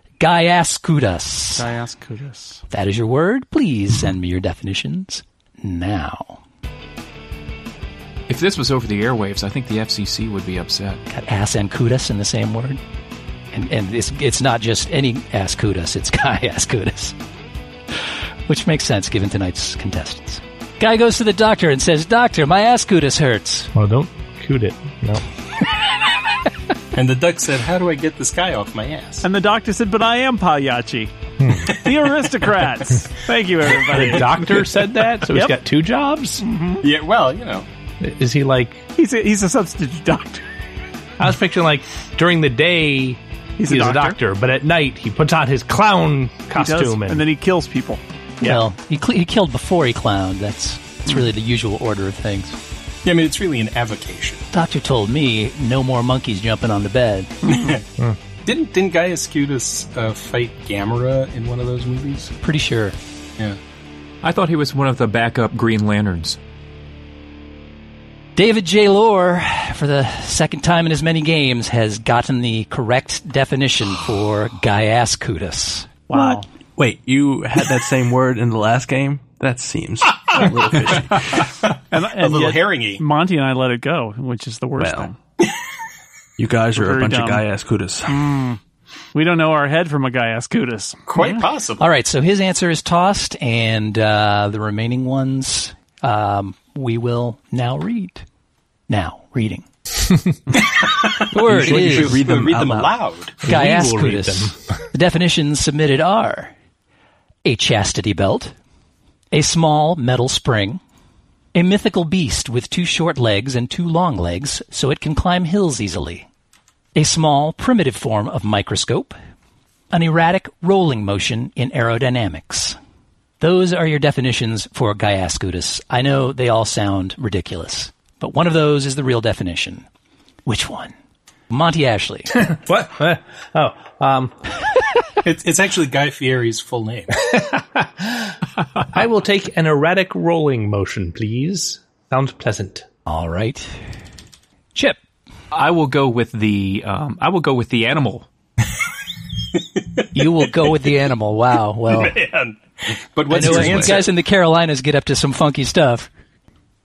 Gyascutus. Diascutus. That is your word. Please send me your definitions now. If this was over the airwaves, I think the FCC would be upset. Got ass and kudas in the same word. And, and it's, it's not just any ass kudas, it's guy ass kudas. Which makes sense given tonight's contestants. Guy goes to the doctor and says, Doctor, my ass kudas hurts. Well, don't coot it. No. And the duck said, How do I get this guy off my ass? And the doctor said, "But I am Pagliacci, Hmm. the aristocrats." Thank you, The everybody. doctor said that, so he's Yep. got two jobs? Yeah, well, you know. Is he like. He's a, he's a substitute doctor. I was picturing like during the day he's, a, doctor. but at night he puts on his clown He does, costume and, and then he kills people. Well, he, cl- he killed before he clowned. That's, that's really the usual order of things. Yeah, I mean, it's really an avocation. Doctor told me no more monkeys jumping on the bed. Didn't didn't Guy Escutis uh, fight Gamera in one of those movies? Pretty sure. Yeah. I thought he was one of the backup Green Lanterns. David J. Lore, for the second time in as many games, has gotten the correct definition for Gyascutus. Wow. Wait, you had that same word in the last game? That seems a little fishy. And, and A little yet herringy. Monty and I let it go, which is the worst Well. thing. You guys are Very a bunch dumb. of guy ass kudos. We don't know our head from a guy ascutus. Quite possible. All right, so his answer is tossed, and uh, the remaining ones um, we will now read. Now, reading. the word sure you is should read them out aloud. We will read Gyascutus. The definitions submitted are a chastity belt, a small metal spring, a mythical beast with two short legs and two long legs so it can climb hills easily, a small primitive form of microscope, an erratic rolling motion in aerodynamics. Those are your definitions for Gyascutus. I know they all sound ridiculous, but one of those is the real definition. Which one? Monty Ashley. what? Eh, Oh, It's, it's actually Guy Fieri's full name. I will take an erratic rolling motion, please. Sounds pleasant. All right. Chip. I will go with the um, I will go with the animal. You will go with the animal. Wow. Well, But I what's know your you answer? guys in the Carolinas get up to some funky stuff.